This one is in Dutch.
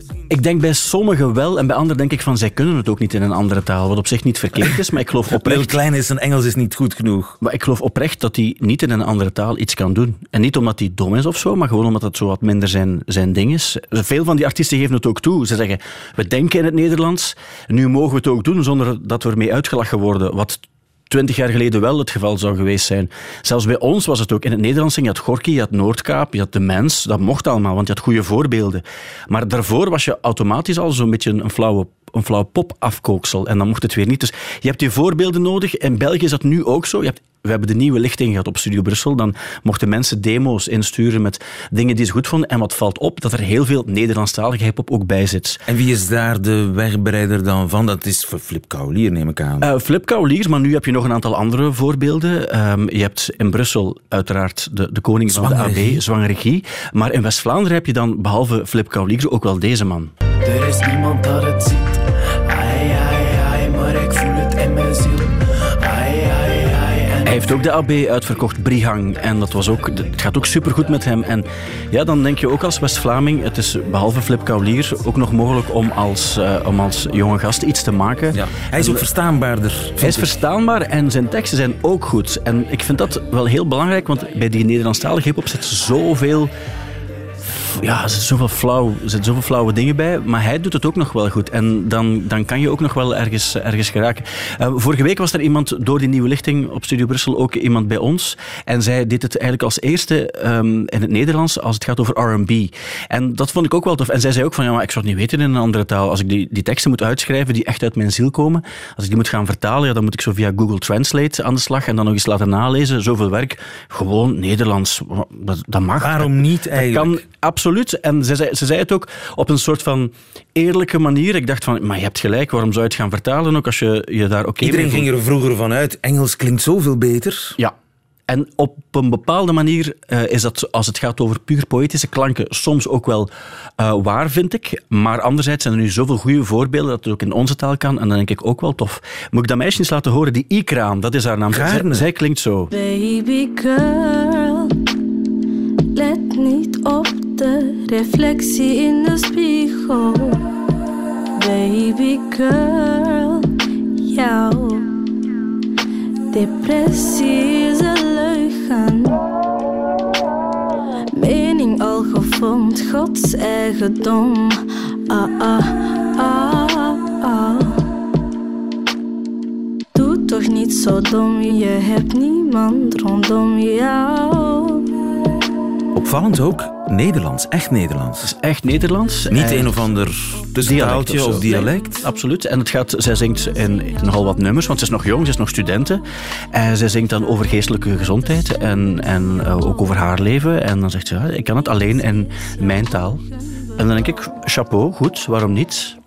Ik denk bij sommigen wel en bij anderen denk ik van zij kunnen het ook niet in een andere taal, wat op zich niet verkeerd is, maar ik geloof oprecht... Heel klein is en Engels is niet goed genoeg. Maar ik geloof oprecht dat hij niet in een andere taal iets kan doen. En niet omdat hij dom is of zo, maar gewoon omdat het zo wat minder zijn, zijn ding is. Veel van die artiesten geven het ook toe. Ze zeggen, we denken in het Nederlands, nu mogen we het ook doen zonder dat we ermee uitgelachen worden, wat twintig jaar geleden wel het geval zou geweest zijn. Zelfs bij ons was het ook in het Nederlands. Je had Gorky, je had Noordkaap, je had De Mens. Dat mocht allemaal, want je had goede voorbeelden. Maar daarvoor was je automatisch al zo'n beetje een flauwe een flauw pop-afkooksel. En dan mocht het weer niet. Dus je hebt die voorbeelden nodig. In België is dat nu ook zo. Je hebt we hebben de nieuwe lichting gehad op Studio Brussel. Dan mochten mensen demo's insturen met dingen die ze goed vonden. En wat valt op? Dat er heel veel Nederlandstalige hip-hop ook bij zit. En wie is daar de wegbereider dan van? Dat is Flip Kaulier, neem ik aan. Uh, Flip Kaulier, maar nu heb je nog een aantal andere voorbeelden. Um, je hebt in Brussel uiteraard de, de koning van de AB. Maar in West-Vlaanderen heb je dan, behalve Flip Kaulier, ook wel deze man. Er is niemand dat het ziet. Heeft ook de AB uitverkocht, Brihang. En dat was ook, het gaat ook supergoed met hem. En ja, dan denk je ook als West-Vlaming, het is behalve Flip Kaulier ook nog mogelijk om als, uh, om als jonge gast iets te maken. Ja. Hij is ook verstaanbaarder. Hij is verstaanbaar en zijn teksten zijn ook goed. En ik vind dat wel heel belangrijk, want bij die Nederlandstalige hip-hop zit zoveel ja, er zitten zoveel, flauw, er zitten zoveel flauwe dingen bij, maar hij doet het ook nog wel goed. En dan, dan kan je ook nog wel ergens, ergens geraken. Uh, vorige week was er iemand door die nieuwe lichting op Studio Brussel, ook iemand bij ons. En zij deed het eigenlijk als eerste um, in het Nederlands als het gaat over R&B. En dat vond ik ook wel tof. En zij zei ook van, ja, maar ik zou het niet weten in een andere taal. Als ik die, die teksten moet uitschrijven die echt uit mijn ziel komen, als ik die moet gaan vertalen, ja, dan moet ik zo via Google Translate aan de slag en dan nog eens laten nalezen. Zoveel werk. Gewoon Nederlands. Dat, dat mag. Waarom niet eigenlijk? Dat kan absoluut. En ze zei, ze zei het ook op een soort van eerlijke manier. Ik dacht van, maar je hebt gelijk, waarom zou je het gaan vertalen ook als je je daar oké okay Iedereen ging er vroeger van uit, Engels klinkt zoveel beter. Ja, en op een bepaalde manier uh, is dat, als het gaat over puur poëtische klanken, soms ook wel uh, waar, vind ik. Maar anderzijds zijn er nu zoveel goede voorbeelden dat het ook in onze taal kan. En dan denk ik ook wel tof. Moet ik dat meisje eens laten horen? Die Ikraan, dat is haar naam. Zij, zij klinkt zo. Baby girl, niet op de reflectie in de spiegel. Baby girl, jou. Depressie is een leugen. Mening al gevormd, Gods eigendom. Ah, ah, ah, ah. Doe toch niet zo dom, je hebt niemand rondom jou. Opvallend ook Nederlands, echt Nederlands. Het is echt Nederlands. Niet een of ander tussentaaltje of, of, dialect. Nee, absoluut. En het gaat, zij zingt in nogal wat nummers, want ze is nog jong, ze is nog studenten. En zij zingt dan over geestelijke gezondheid en, en uh, ook over haar leven. En dan zegt ze, ja, ik kan het alleen in mijn taal. En dan denk ik, chapeau, goed, waarom niet?